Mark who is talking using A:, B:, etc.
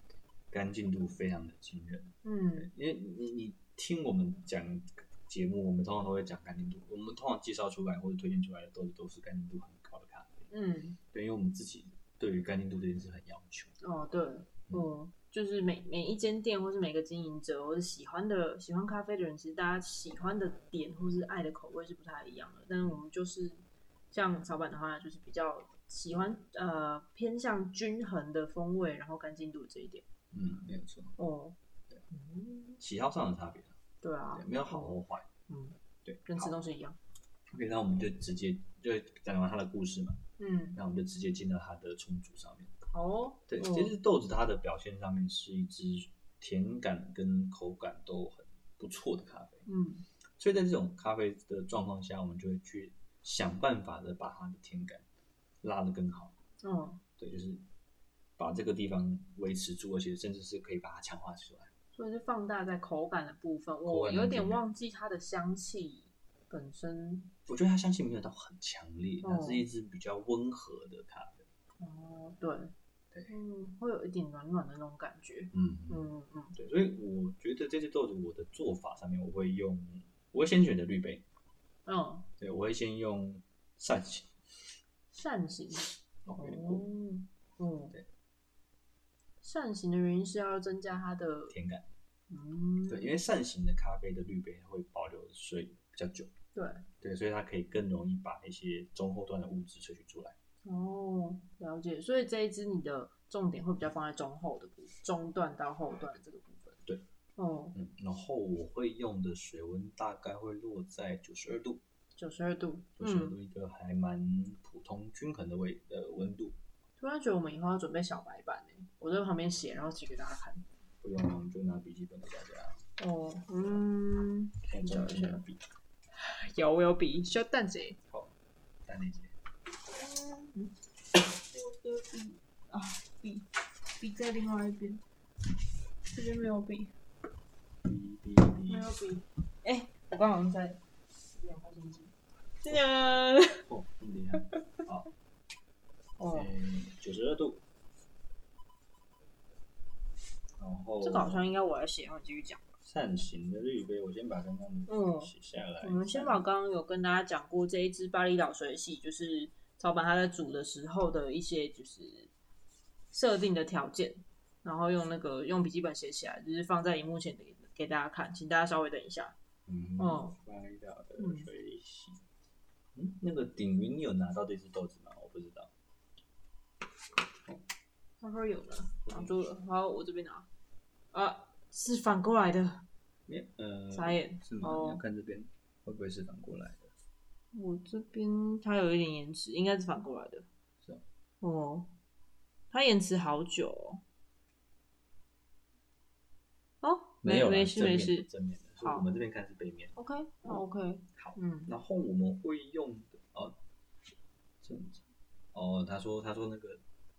A: 干净度非常的惊人。
B: 嗯
A: 因为你你听我们讲节目，我们通常都会讲干净度，我们通常介绍出来或者推荐出来的都是都是干净度很高的咖啡。
B: 嗯，
A: 对，因为我们自己对于干净度这件事很要求。
B: 哦对，嗯，就是每每一间店或是每个经营者或是喜欢的喜欢咖啡的人，其实大家喜欢的点或是爱的口味是不太一样的。但是我们就是像草板的话，就是比较喜欢呃偏向均衡的风味，然后干净度这一点。
A: 嗯，没有错，
B: 哦，嗯，
A: 喜好上的差别啊，
B: 对啊
A: 对，，没有好或坏。
B: 嗯，
A: 对，
B: 跟吃
A: 好
B: 东西一样。
A: OK，那我们就直接就讲完他的故事嘛，
B: 嗯，
A: 那我们就直接进到他的冲煮上面。
B: 好哦。
A: 对，
B: 嗯
A: 其实豆子它的表现上面是一支甜感跟口感都很不错的咖啡，
B: 嗯
A: 所以在这种咖啡的状况下，我们就会去想办法的把它的甜感拉得更好。
B: 哦，
A: 对，就是把这个地方维持住，而且甚至是可以把它强化出来。
B: 所以是放大在口感的部分，
A: 口
B: 我
A: 感
B: 有
A: 跟
B: 点
A: 甜感
B: 忘记它的香气本身。
A: 我觉得它香气没有到很强烈，它
B: 哦
A: 是一支比较温和的咖啡。
B: 哦，对，
A: 对
B: 嗯，会有一点软软的那种感觉。
A: 嗯
B: 嗯嗯
A: 对，所以我觉得这支豆子我的做法上面，我会用，我会先选择滤杯，
B: 嗯，
A: 对我会先用扇形。
B: 扇形。
A: 哦
B: 哦
A: 有点过，
B: 嗯
A: 对，
B: 扇形的原因是要增加它的，
A: 甜感。
B: 嗯，
A: 对，因为扇形的咖啡的滤杯它会保留水比较久，
B: 对，
A: 对，所以它可以更容易把一些中后段的物质萃取出来。
B: 哦，了解。所以这一支你的重点会比较放在中后的部中段到后段这个部分。
A: 对，
B: 哦，
A: 嗯，然后我会用的水温大概会落在九十二度，
B: 九十二度，
A: 九十二
B: 嗯，
A: 度一个还蛮普通均衡的温呃温度，
B: 突然觉得我们以后要准备小白板呢，我在旁边写，然后写给大家看。
A: 不用就拿笔记本给大家。
B: 哦，嗯，
A: 看中间有笔，
B: 有我有笔，稍等者。
A: 在那节。
B: 嗯，我的笔啊，笔笔在另外一边，这边没有笔，
A: 哔哔
B: 没
A: 哔
B: 有笔。哎、我刚好像在两块钱机。这个
A: 哦，这么厉害！
B: 哦，
A: 九十二度，然后
B: 这个好像应该我来写，然后你继续讲。
A: 扇形的滤杯，我先把刚刚
B: 嗯
A: 的写下来。
B: 我们先把刚刚有跟大家讲过这一支巴厘岛水洗，就是草板它在煮的时候的一些就是设定的条件，然后用那个用笔记本写起来，就是放在荧幕前给给大家看，请大家稍微等一下。
A: 嗯
B: 哦，
A: 歪掉的水洗。嗯，那个鼎云，你有拿到这只豆子吗？我不知道。
B: 他说有了，
A: 嗯
B: 拿住了，好，我这边拿。啊，是反过来的，
A: 没，呃，
B: 傻眼。
A: 是吗？
B: 哦
A: 你要看这边会不会是反过来的？
B: 我这边它有一点延迟，应该是反过来的。
A: 是哦
B: 哦，它延迟好久哦。哦，没
A: 呃有啦，
B: 没事
A: 正
B: 没
A: 面
B: 事
A: 正面的。所以
B: 好
A: 我们这边看是背面。
B: ，OK，那 OK，
A: 好，
B: 嗯，
A: 然后我们会用的哦，正常。哦，他说他说那个